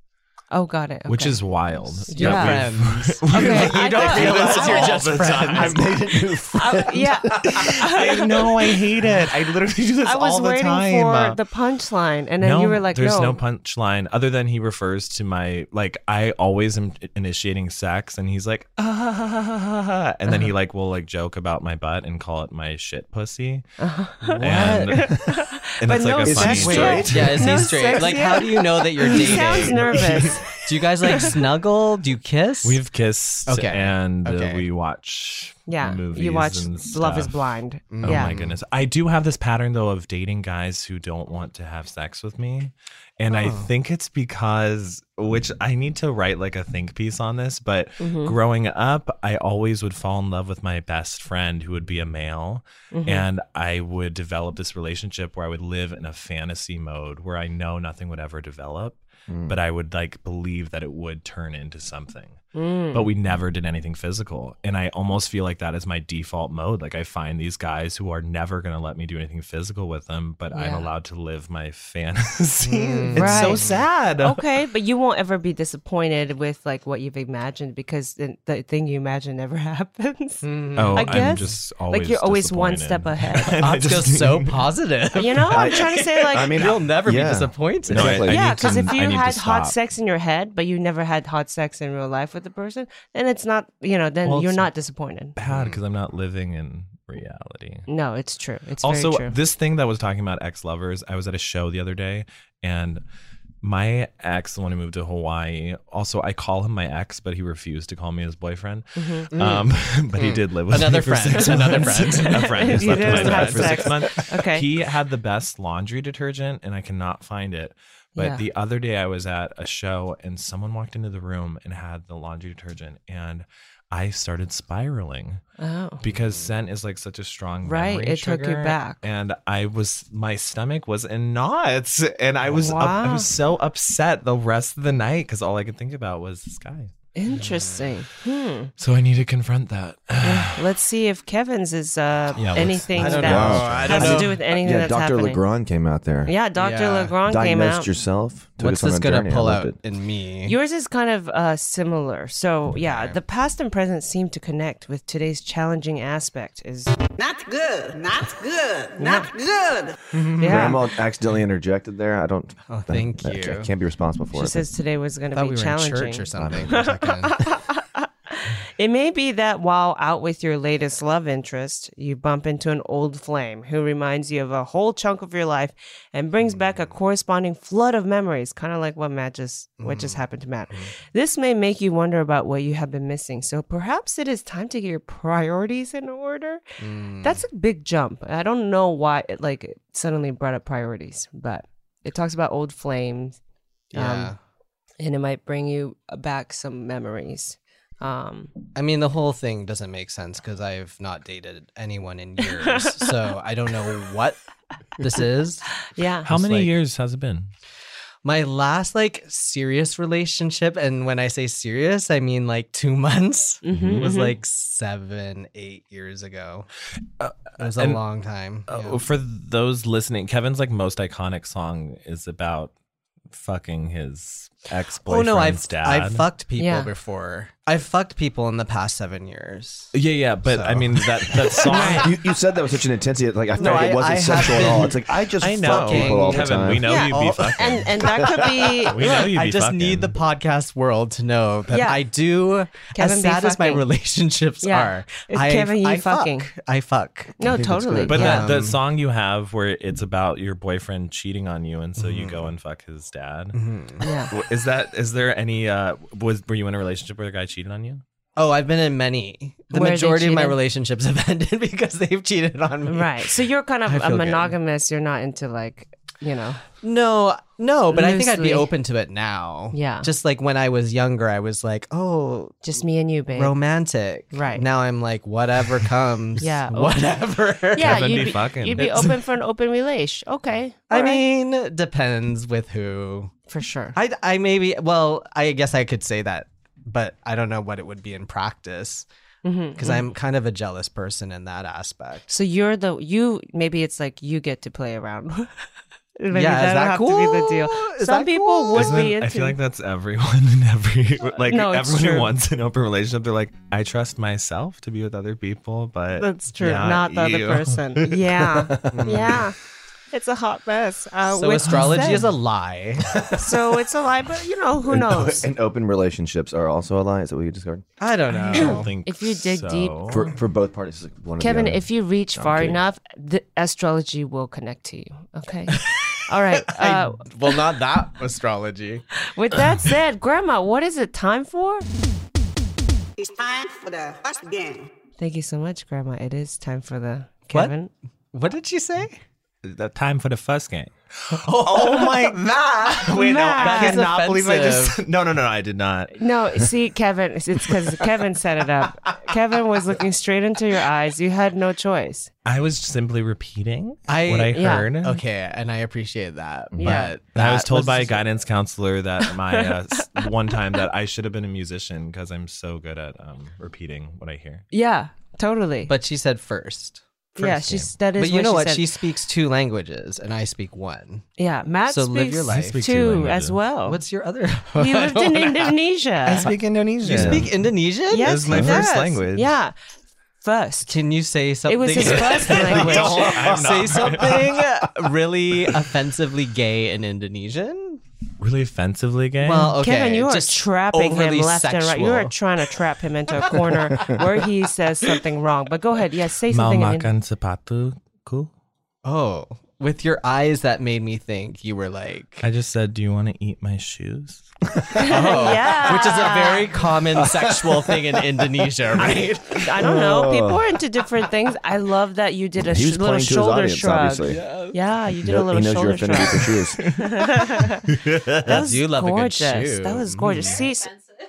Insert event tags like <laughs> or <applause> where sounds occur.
Oh, got it. which Okay. <laughs> is wild. You're Yeah. That we've- friends. Okay, <laughs> you I don't <laughs> thought- do this You're all just the friends. time. <laughs> I've made <laughs> a new friend. yeah. I know I hate it. I literally do <laughs> this I was all the waiting time. uh, for the punchline and then no, you were like, <laughs> there's no. no. punchline other than he refers to my like I always am initiating sex and he's like ah, and Uh-huh. then he like will like joke about my butt and call it my shit pussy. <laughs> And, <laughs> and it's Uh-huh. no like a sex funny Wait, joke. straight? Yeah, is No he straight? sex like, yet. how do you know that <laughs> you're he dating? <laughs> sounds <laughs> nervous. <laughs> Do you guys like snuggle? Do you kiss? We've kissed Okay. and uh, Okay. we watch Yeah, movies. you watch and Love is stuff. Blind. Oh yeah. my goodness. I do have this pattern though of dating guys who don't want to have sex with me. And I Oh. think it's because which I need to write like a think piece on this, but Mhm. growing up, I always would fall in love with my best friend who would be a male. Mhm. And I would develop this relationship where I would live in a fantasy mode where I know nothing would ever develop, but I would like believe that it would turn into something Mm. but we never did anything physical. And I almost feel like that is my default mode. Like I find these guys who are never going to let me do anything physical with them, but I'm Yeah. allowed to live my fantasy. Mm. <laughs> it's so Right. <laughs> sad. okay, but you won't ever be disappointed with like what you've imagined because the, the thing you imagine never <laughs> happens. Oh, I I'm guess. just like always you're always one disappointed. step ahead. And <laughs> I Otzko's just- so positive. you know, <laughs> I'm trying to say like I mean, You'll never yeah. be disappointed. No, I- I yeah, need because to- if I you need to had hot stop. sex in your head, but you never had hot sex in real life with the person, then it's not, you know, then Well, you're it's- not disappointed. bad because I'm not living in reality. No, it's true. It's also, very true. this thing that was talking about ex lovers, I was at a show the other day and my ex, the one who moved to Hawaii, also I call him my ex, but he refused to call me his boyfriend. Mm-hmm. Um, <laughs> but he did live with Mm. Another me for friend. Six Another months. friend. <laughs> a friend who's Mm. <laughs> You left with my didn't have dad for six sex. months. Okay. He had the best laundry detergent, and I cannot find it. But Yeah. the other day, I was at a show, and someone walked into the room and had the laundry detergent, and I started spiraling Oh. because scent is like such a strong Right, memory it took you trigger, back. and i was my stomach was in knots and i was up, i Wow. was so upset the rest of the night because all i could think about was this guy Interesting. Hmm. so i need to confront that <sighs> Yeah, let's see if Kevin's is uh, Yeah, let's- anything I that don't know. Wow. Oh, I has don't to do know. with anything yeah, that's Dr. happening. Legrand came out there. Yeah, Dr. Yeah. Legrand came Diagnosed out. yourself. took What's us on this a gonna journey. I pull loved out it. in me? Yours is kind of uh, similar. So, yeah, the past and present seem to connect with today's challenging aspect is Not good. Not good. Not good. yeah. Grandma accidentally interjected there. I don't. Oh, thank I, you. I can't be responsible for She it. says today was going I to thought be we were in challenging. church or something. for <laughs> a second. It may be that while out with your latest love interest, you bump into an old flame who reminds you of a whole chunk of your life and brings back a corresponding flood of memories, kind of like what Matt just what just happened to Matt. This may make you wonder about what you have been missing. So perhaps it is time to get your priorities in order. Mm. That's a big jump. I don't know why it like it suddenly brought up priorities, but it talks about old flames. um, yeah. and it might bring you back some memories. Um, I mean, the whole thing doesn't make sense because I've not dated anyone in years, so I don't know what this is. yeah. how Just many like- years has it been My last like serious relationship, and when I say serious, I mean like two months, Mhm, was mhm. like seven, eight years ago. it was a Uh, and- long time. yeah. Uh, for those listening kevin's like most iconic song is about fucking his Oh ex-boyfriend's no, I've dad I've fucked people Yeah. before. I've fucked people in the past seven years. yeah yeah but So. i mean that <laughs> that song you, you said that with such an intensity. Like I felt No, like it I- wasn't I sexual have at all. been- It's like I just i know fuck people all the kevin time. we know Yeah. oh, you'd be fucking and and that could be <laughs> we know Oh, you'd be I just fucking. need the podcast world to know that Yeah. I do. Kevin as be sad as my fucking. relationships Yeah. are, It's I, Kevin, you I fucking. Fuck, I fuck. no, think that's totally. good. But yeah. that the Um, song you have where it's about your boyfriend cheating on you, and so you go Mm-hmm. and fuck his dad. Um, yeah. W- Is that is there any uh was were you in a relationship where a guy cheated on you? Oh, I've been in many. The Where they majority of my cheated? relationships have <laughs> ended because they've cheated on me. Right. So you're kind of I feel a good. monogamous. You're not into like, you know. No, no, but I think I'd Loosely. be open to it now. Yeah. Just like when I was younger, I was like, oh, Just me and you, babe. romantic. Right. Now I'm like, whatever <laughs> comes. Yeah. <laughs> Whatever. yeah, Kevin you'd be be, fucking. you'd be open for an open relation. Okay. I all right. mean, depends with who. for sure. I, I maybe, well, I guess I could say that, but I don't know what it would be in practice Mhm. because I'm kind of a jealous person in that aspect. So you're the you. Maybe it's like you get to play around. <laughs> maybe Yeah, is that'll that have to be the deal. cool? Is Some that people cool? would Isn't be it- into. I feel like that's everyone <laughs> in every like No, it's everyone true. who wants an open relationship. They're like, I trust myself to be with other people, but That's true. not Not the you." other <laughs> person. Yeah. yeah. Mm. It's a hot mess. Uh, So which astrology is said- a lie. So it's a lie, but you know, <laughs> who And- knows? And open relationships are also a lie. Is that what you discovered? I don't I don't know. <clears throat> think If you dig so. deep- For for both parties, it's like one. or the Oh. Kevin, other. if you reach I'm far kidding. enough, the astrology will connect to you. Okay. <laughs> All right. Uh, well, not that astrology. with <laughs> that said, Grandma, what is it time for? It's time for the first game. Thank you so much, Grandma. It is time for the Kevin. What, what did you say? That time for the first game. Oh my god! Wait, no, I That is cannot believe I <laughs> just. No, no, no, no, I did not. No, <laughs> see, Kevin, it's because Kevin set it up. Kevin was looking straight into your eyes. You had no choice. I was simply repeating I- what I Yeah. heard. <laughs> Okay, and I appreciate that. Yeah. But And I was that told by a just- guidance counselor <laughs> that my uh, s- one time that I should have been a musician because I'm so good at um, repeating what I hear. Yeah, totally. But she said first. yeah, First she's game. that is. But you know what? said. She speaks two languages, and I speak one. yeah. Matt so speaks live your life. I speak two too languages. as Oh. well. What's Oh, your other? <laughs> he I lived don't in wanna- Indonesia. I speak Indonesian. You speak Indonesian? Yes, This is my he first does. language. Yeah, first. Can you say something? It was <laughs> his first <laughs> language. Don't I'm say not. something <laughs> really offensively gay in Indonesian. Really offensively gay. Well, okay. Kevin, you are just trapping him overly left and right. You are sexual. trying to trap him into a corner where <laughs> he says something wrong. But go ahead. Yes, say mau something. in- <laughs> makan sepatu ku? Oh, with your eyes, that made me think you were like, I just said, do you want to eat my shoes? Oh, yeah. which is a very common sexual thing <laughs> in Indonesia, right? I don't know. People are into different things. I love that you did a He sh- was little playing to his shoulder audience, shrug. obviously. Yeah, you did a He little knows your shoulder affinity for shrug. shoes. That was you love a good Mm-hmm. gorgeous. shoe. That was gorgeous. See, s-